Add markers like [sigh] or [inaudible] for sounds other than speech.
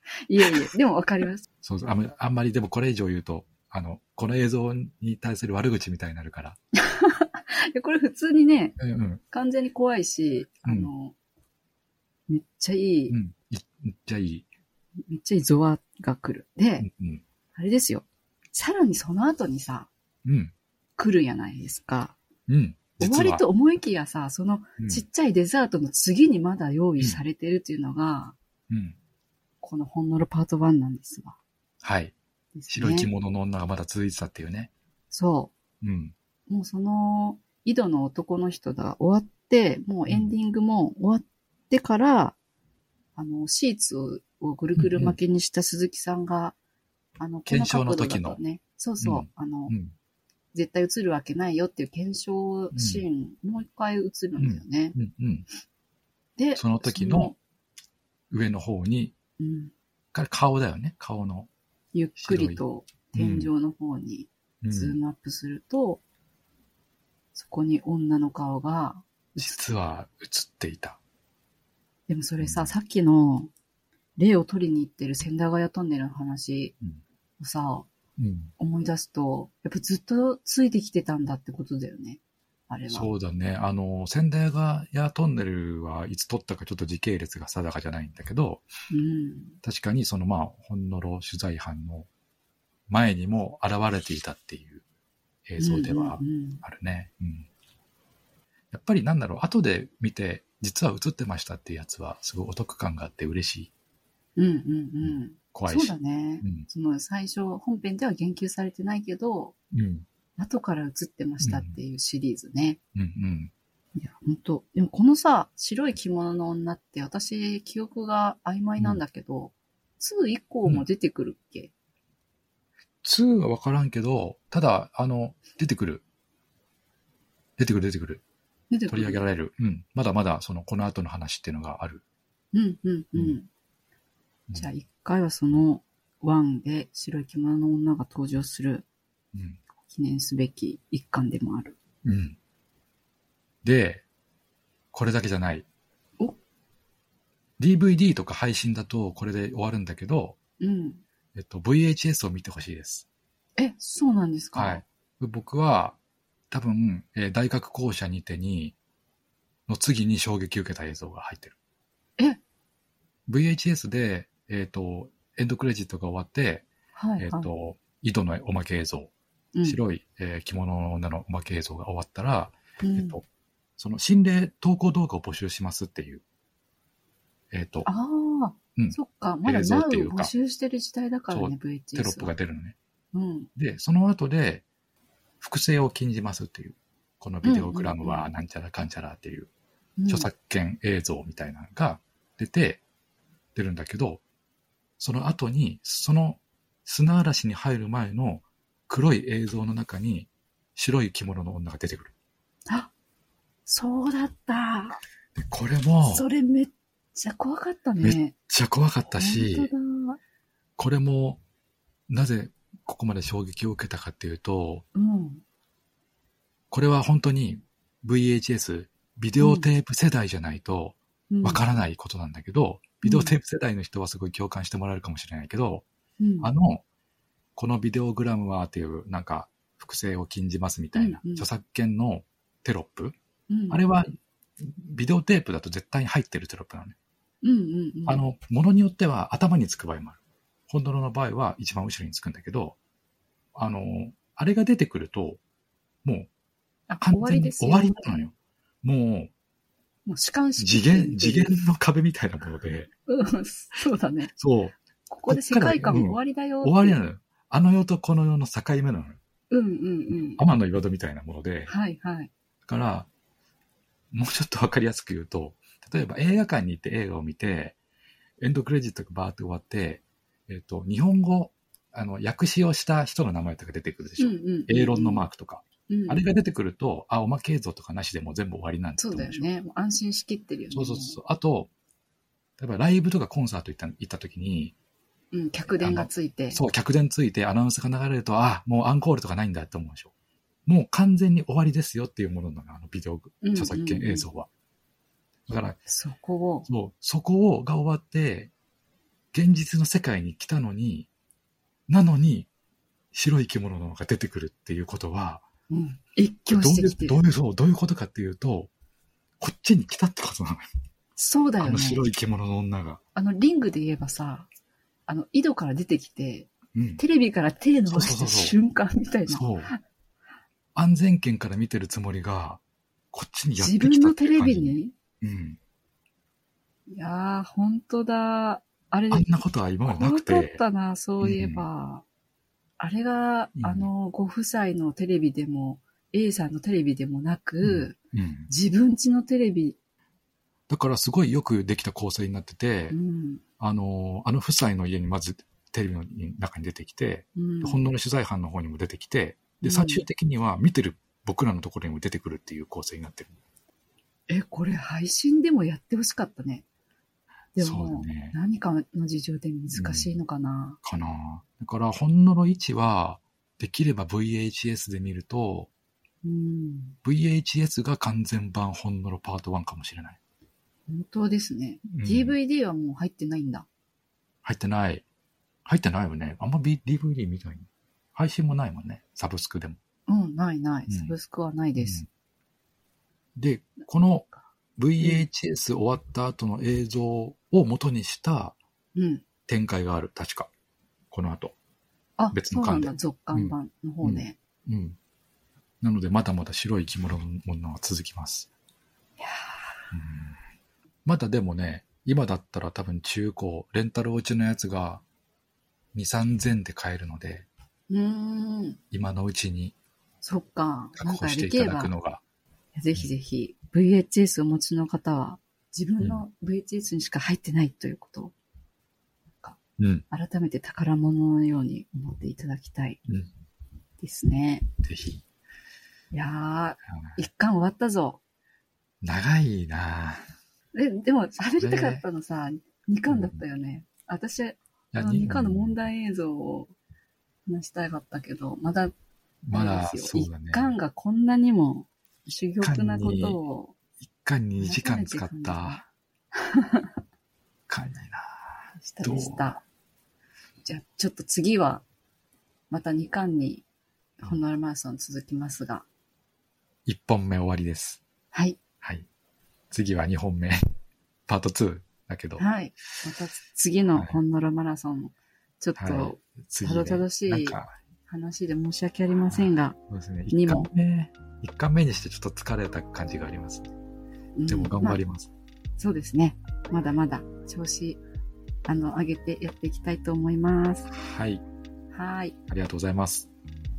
えいえ、でもわかります。そうそうあんまり、あんまりでもこれ以上言うと、あの、この映像に対する悪口みたいになるから。いやこれ普通にね、うんうん。完全に怖いし、あの、めっちゃいい、うん。いめっちゃいい。めっちゃいいゾワが来る。で、うんうん。あれですよ。さらにその後にさ、うん。来るやないですか。うん。終わりと思いきやさ、そのうんちっちゃいデザートの次にまだ用意されてるっていうのが、うん。このほんのろパート1なんですわ。はい。ですね白い着物の女がまだ続いてたっていうね。そうん。う。もうその、井戸の男の人が終わって、もうエンディングも終わってから、あの、シーツををぐるぐる巻きにした鈴木さんが、あの、この検証の角度時のだとね、そうそう、うんあのう、ん。絶対映るわけないよっていう検証シーン、もう一回映るんだよね。うん。うん。で、その時の上の方に、その、うん、から顔だよね。顔の。ゆっくりと天井の方にうんズームアップすると、そこに女の顔が、実は映っていた。でもそれうさ、んさっきの霊を取りに行ってる千駄ヶ谷トンネルの話うんをさ、うん。思い出すと、やっぱずっとついてきてたんだってことだよね。あれは。そうだね。あの、仙台川やトンネルはいつ撮ったかちょっと時系列が定かじゃないんだけど、うん。確かにそのまあ、ほんのろ取材班の前にも現れていたっていう映像ではうんうんうんあるね。うん。やっぱりなんだろう、後で見て、実は映ってましたっていうやつは、すごいお得感があって嬉しい。うんうんうん。怖いそうし。だね。うんその最初、本編では言及されてないけど、うん。後から映ってましたっていうシリーズね。うんうん。いや、本当でもこのさ、白い着物の女って私、記憶が曖昧なんだけど、2以降も出てくるっけ、 2はわからんけど、ただ、あの、出てくる。出てくる出てくる。出てく取り上げる。られる。うん。まだまだ、その、この後の話っていうのがある。うんうんうん。うんじゃあ一回はその1で白い着物の女が登場するうん。記念すべき一巻でもある。うん。で、これだけじゃないお。 DVD とか配信だとこれで終わるんだけど、うん。えっと、VHS を見てほしいです。え、そうなんですかはい。。僕は、多分、えー大学校舎にてに、の次に衝撃を受けた映像が入ってる。え ?VHS で、えっ、と、エンドクレジットが終わって、はい、はい。えっ、と、井戸のおまけ映像、うん、白い、えー着物の女のおまけ映像が終わったら、うんえっと、その心霊投稿動画を募集しますっていう、えっ、と、ああ、うんそっか、まだ映像 Now っていうをか募集してる時代だからね、VHS テロップがは。出るのね。うん。で、その後で、複製を禁じますっていう、このビデオグラムうんうんはうんなんちゃらかんちゃらっていう、うん著作権映像みたいなのが出て、出るんだけど、その後に、その砂嵐に入る前の黒い映像の中に、白い着物の女が出てくる。そうだった。でこれも、めそっれめっちゃ怖かっためね。ちゃ怖かったし、本当だ。これも、なぜここまで衝撃を受けたかっていうと、うん。これは本当に VHS、ビデオテープ世代じゃないとうん、わからないことなんだけど、ビデオテープ世代の人はすごい共感してもらえるかもしれないけど、うんあの、このビデオグラムはっていう、なんか、複製を禁じますみたいな、うんうん著作権のテロップ、うんあれは、ビデオテープだと絶対に入ってるテロップなのね。うんうんうん。あ、の、ものによっては頭につく場合もある。本物の場合は一番後ろにつくんだけど、あの、あれが出てくると、もうあ完終わ全りにです終よ。わりなのよ。もう、もう主観式次元、次元の壁みたいなもので、うん、そうだね。そう、ここで世界観終わりだよ。終わりなののよ。あの世とこの世の境目なのよ。うんうんうん。天の岩戸みたいなもので、はいはい。だから、もうちょっとわかりやすく言うと、例えば映画館に行って映画を見て、エンドクレジットがバーって終わって、えっ、と、日本語、あの、訳詞をした人の名前とか出てくるでしうょ。んうん。エーロンのマークとか。うん。あれが出てくると、あ、おまけ映像とかなしでもう全部終わりなんだとそう思うだでしよょ。ね。もう安心しきってるよね。そうそうそう。あと、例えばライブとかコンサート行った行った時に、うん、客電がついて。そう、客電ついてアナウンスが流れると、あ、もうアンコールとかないんだって思うでしょ。もう完全に終わりですよっていうものなの、あのビデオ、うんうんうん著作権映像は。だから、そこを。そう、そこをが終わって、現実の世界に来たのに、なのに、白い生き物のが出てくるっていうことは、うん。一ど挙うしていきてるう、どう。いう、そう、どういうことかっていうと、こっちに来たってことなのよ。そうだよあね。の白い生き物の女が。あの、リングで言えばさ、あの、井戸から出てきて、うん。テレビから手伸ばしそたうそうそうそう瞬間みたいな。そう。安全圏から見てるつもりが、こっちにやっ自てき分たのってテレいう感じ。ビにうん。いやー、本当だ。あれ、あんなことは今までな怖く。かってたな、そういえば。あれが、うんあの、ご夫妻のテレビでも、A さんのテレビでもなく、うん。自分家のテレビ、だからすごいよくできた構成になってて、うん、あの、あの夫妻の家にまずテレビの中に出てきて、うん。本能の取材班の方にも出てきて、うで、ん最終的には見てる僕らのところにも出てくるっていう構成になってる。え、これ配信でもやってほしかったね。でそうだも、ね。何かの事情で難しいのかな。かな。だから、ほんのの位置は、できれば VHS で見ると、うん。 VHS が完全版ほんのろパート1かもしれない。本当ですね。うん DVD はもう入ってないんだ。入ってない。入ってないよね。あんま B- DVD 見ない。配信もないもんね。サブスクでも。うん、ないなうい。んサブスクはないです。うんで、この VHS 終わった後の映像を元にしたうん。展開がある。確か。この後。あ、別そのうな巻んでだ。続刊版の方ね。うん。なので、まだまだ白い生き物は続きます。いやうんまだでもね、今だったら多分中古、レンタルおうちのやつが2、3000で買えるので、ーうーん。今のうちにそっか。な確ん保かしてでいきたれだばく、のが、ぜひぜひ VHS をお持ちの方は、自分の VHS にしか入ってないということを、うん、改めて宝物のように思っていただきたいうん、ですね。ぜひ。いやあー、一巻終わったぞ。長いなぁえ、でも喋りたかったのさ、2巻だったよね。私、いやあの2に巻の問題映像を話したかったけど、まだまだ、ですよそうだね。一巻がこんなにも主玉なこ一巻にとを、一巻に2時間使っ改めて感じた。感じなしたでした。じゃあ、ちょっと次は、また2巻に、ホノルルマラソン続きますが、 1本目終わりです。はい、はい。次は2本目。 [laughs] パート2だけど、はい。また次のホノルルマラソン、ちょっはと次、たどたどしいなんか、話で申し訳ありませんが、そうですね。に1も巻目、一巻目にしてちょっと疲れた感じがあります。うんでも頑まあ張ります。そうですね。まだまだ調子、あの、上げてやっていきたいと思います。はい。はい。ありがとうございます。